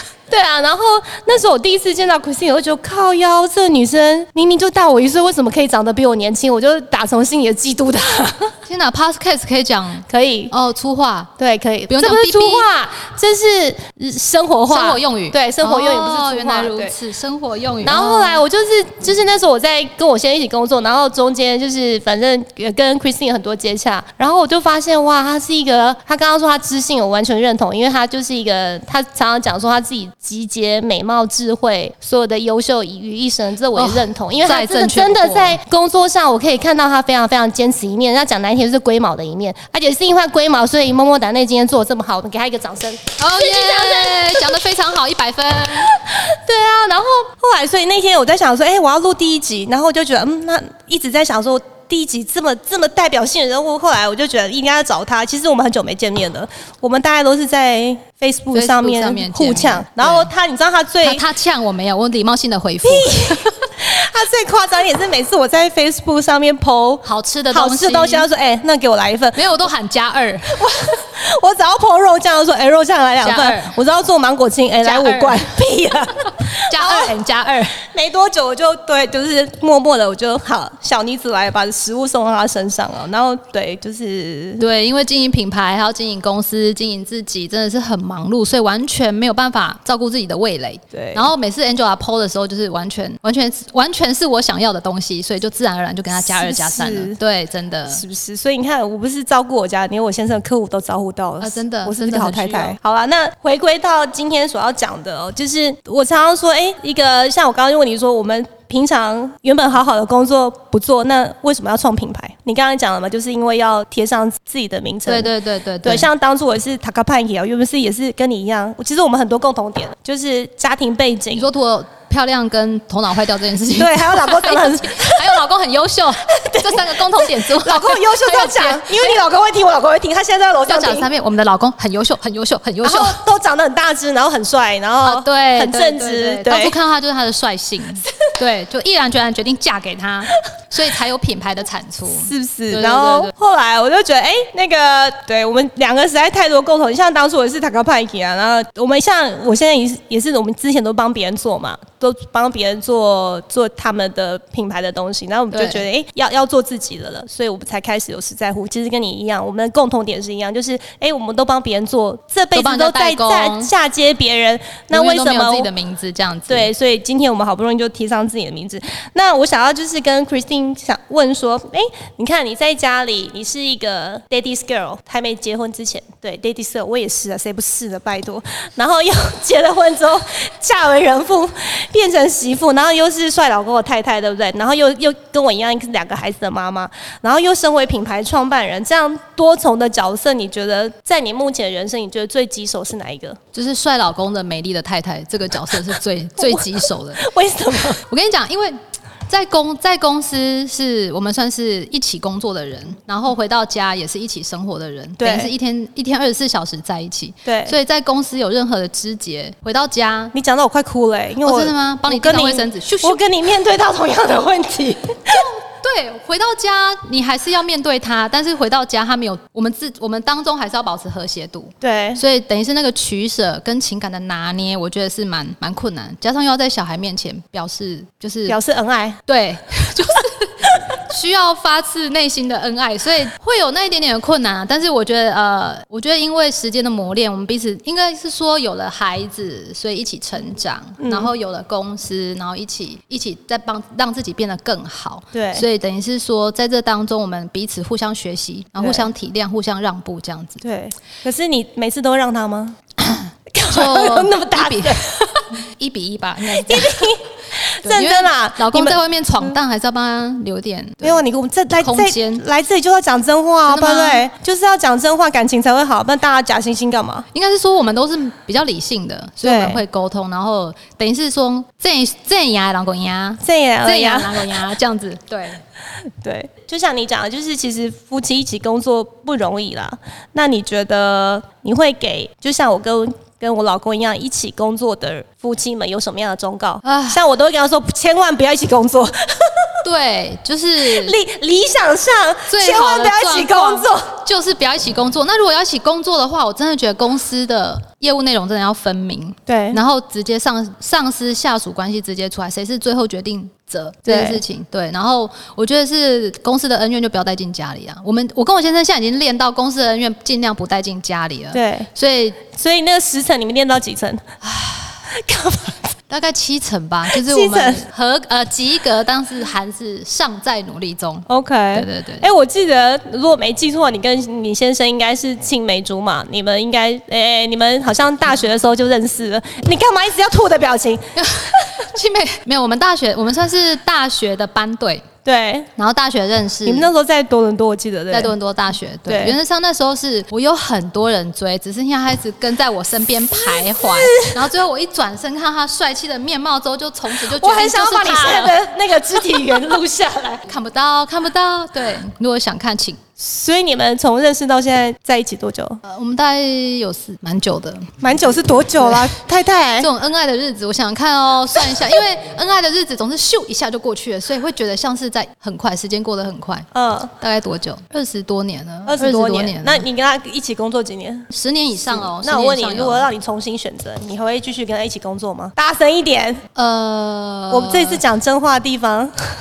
对啊，然后那时候我第一次见到 Christine，我就觉得靠腰，这女生明明就大我一岁，为什么可以长得比我年轻？我就打从心里的嫉妒 她。 天哪，podcast 可以讲可以，哦粗话，对，可以，不用这讲不是 BB 粗话，这是呃生活化、生活用语，对，生活用语不是粗话。哦原来如对此，生活用语。然后后哦来我就是就是那时候我在跟我先生一起工作，然后中间就是反正也跟 Christine 很多接洽，然后我就发现哇，他是一个他刚刚说他知性，我完全认同，因为他就是一个他常常讲说他自己集结美貌、智慧所有的优秀于一身，这我也认同，因为他哦再真的正确真不的过在工作上，我可以看到他非常非常坚持一面。他讲难听就是龟毛的一面，而且是因为龟毛，所以么么哒内今天做的这么好，我们给他一个掌声。哦耶，讲的非常好，一百分。对啊，然后后来，所以那天我在想说，哎、我要录第一集，然后我就觉得，嗯，那一直在想说。第一集这么这么代表性的人物，后来我就觉得应该要找他。其实我们很久没见面了，我们大概都是在 Facebook Facebook 上面上面见互面呛。对然后他，你知道他最他他呛我没有，我礼貌性的回复，他最夸张也是每次我在 Facebook 上面 PO 好吃的好东西，吃的东西，他说：“哎、那给我来一份。” 没有，我都喊加二。我只要泼肉酱，就说哎、肉酱来两加份二；我只要做芒果青，哎、来加二五罐。屁啊呀、加二 and 加二，没多久我就对，就是默默的我就好，小妮子来把食物送到她身上了。然后对，就是嗯对，因为经营品牌还要经营公司、经营自己，真的是很忙碌，所以完全没有办法照顾自己的味蕾。对然后每次 Angela PO 的时候，就是完全、完全、完全是我想要的东西，所以就自然而然就跟他加是二不加三了。是对，真的。是不是？所以你看，我不是照顾我家，连我先生的客户都照顾到了啊真的我是不是个好太真的很需太。好了，那回归到今天所要讲的哦，就是我常常说，哎、一个像我刚刚问你说，我们平常原本好好的工作不做，那为什么要创品牌？你刚刚讲了嘛，就是因为要贴上自己的名称。对对对对对，像当初我也是塔卡潘也啊，原本是也是跟你一样，其实我们很多共同点，就是家庭背景你，说图我漂亮跟头脑坏掉这件事情，对，还有老公长得 很还有老公很 优秀，这三个共同点之外，老公很优秀，要讲还有，因为你老公会听，我老公会听，他现在在楼要上讲听三。遍，我们的老公很优秀，很优秀，很优然秀。后都长得很大只，然后很帅，然后啊，对，哦很对正对直对，当初对。看到他就是他的 率性，对，就毅然决然决定嫁给他，所以才有品牌的产出。是不是？对然对后对后来我就觉得，哎，那个，对我们两个实在太多共同。像当初我也是塔克派克啊，然后我们像我现在也是，也是我们之前都帮别人做 嘛，都帮别人做做他们的品牌的东西，然后我们就对觉得，哎，要要做自己的了，所以我们才开始有实在乎。其实跟你一样，我们的共同点是一样，就是，哎，我们都帮别人做，这辈都帮子人都家在代工在嫁接别人，那永为远都什没有么自己的名字这样子？，对，所以今天我们好不容易就贴上自己的名字。那我想要就是跟 Christine 想问说，哎、你看你在家里，你是一个 daddy's girl，还没结婚之前，对 daddy's girl，我也是啊，谁不是的，拜托。然后又结了婚之后，嫁为人妇，变成媳妇，然后又是帅老公的太太，对不对？然后又又跟我一样是两个孩子的妈妈，然后又身为品牌创办人，这样多重的角色，你觉得在你目前的人生，你觉得最棘手是哪一个？就是帅老公的美丽的太太这个角色是 最最棘手的。为什么？我跟你讲，因为在公在公司是我们算是一起工作的人，然后回到家也是一起生活的人，对等于是一天一天二十四小时在一起。对所以在公司有任何的枝节，回到家你讲到我快哭了、欸，因为哦我、真的吗帮你我跟递你上卫生纸咻咻我跟你面对到同样的问 题，对，回到家你还是要面对他，但是回到家他没有，我们自我们当中还是要保持和谐度。对，所以等于是那个取舍跟情感的拿捏，我觉得是蛮蛮困难，加上又要在小孩面前表示，就是表示恩爱，对， 就是需要发自内心的恩爱，所以会有那一点点的困难啊。但是我觉得，呃，我觉得因为时间的磨练，我们彼此应该是说有了孩子，所以一起成长，嗯然后有了公司，然后一起一起再帮让自己变得更好。对所以等于是说，在这当中，我们彼此互相学习，然后互对相体谅，互相让步，这 样子。对。可是你每次都让他吗？ 就那么大一声比 一比一吧，应该是这样 对认真啦因为老公你们嗯在外面闯荡，还是要帮他留点。没有，你我们这来空这间来这里就要讲真话、啊，真对的不吗对？就是要讲真话，感情才会好。不然大家假惺惺干嘛？应该是说我们都是比较理性的，所以我对们会沟通，然后等于是说正正牙狼狗牙，这也啊正牙样。狼狗牙这样啊子。对，对，就像你讲的，就是其实夫妻一起工作不容易啦。那你觉得你会给，就像我跟跟我老公一样一起工作的夫妻们有什么样的忠告？唉像我都会跟他说，千万不要一起工 作，对，就是理理想上最千好万的不要一起状工况作。就是不要一起工作。那如果要一起工作的话，我真的觉得公司的业务内容真的要分明，对然后直接上上司下属关系直接出来，谁是最后决定者这件对事情。对，然后我觉得是公司的恩怨就不要带进家里啊。我们我跟我先生现在已经练到公司的恩怨尽量不带进家里了。，对，所以所以那个十层你们练到几层？ 干嘛？大概七成吧， 就是我们七合呃及格，但是还是尚在努力中。 OK，对对对哎、我记得如果没记错，你跟你先生应该是青梅竹马，你们应该，哎、你们好像大学的时候就认识了。你干嘛一直要吐我的表情？嗯青梅没有，我们大学我们算是大学的班队，对，然后大学认识。你们那时候在多伦多，我记得对。在多伦多大学，对，对原则上那时候是我有很多人追，只是因为他一直跟在我身边徘徊，然后最后我一转身看到他帅气的面貌之后，就从此就决我定很想要就是把你他现在了。 的那个肢体语言录下来。看不到，看不到，对，如果想看请所以你们从认识到现在在一起多久？呃，我们大概有四蛮久的，蛮久是多久嗯啦，太太这？种恩爱的日子，我想想看 哦，算一下，因为恩爱的日子总是咻一下就过去了，所以会觉得像是在很快，时间过得很快。嗯，大概多久？二十多年了，二十多多年。那那你跟他一起工作几年？十年以上哦。那我10问年你以上，有如果让你重新选择，你还会继续跟他一起工作吗？大声一点，呃，我们这次讲真话的地方。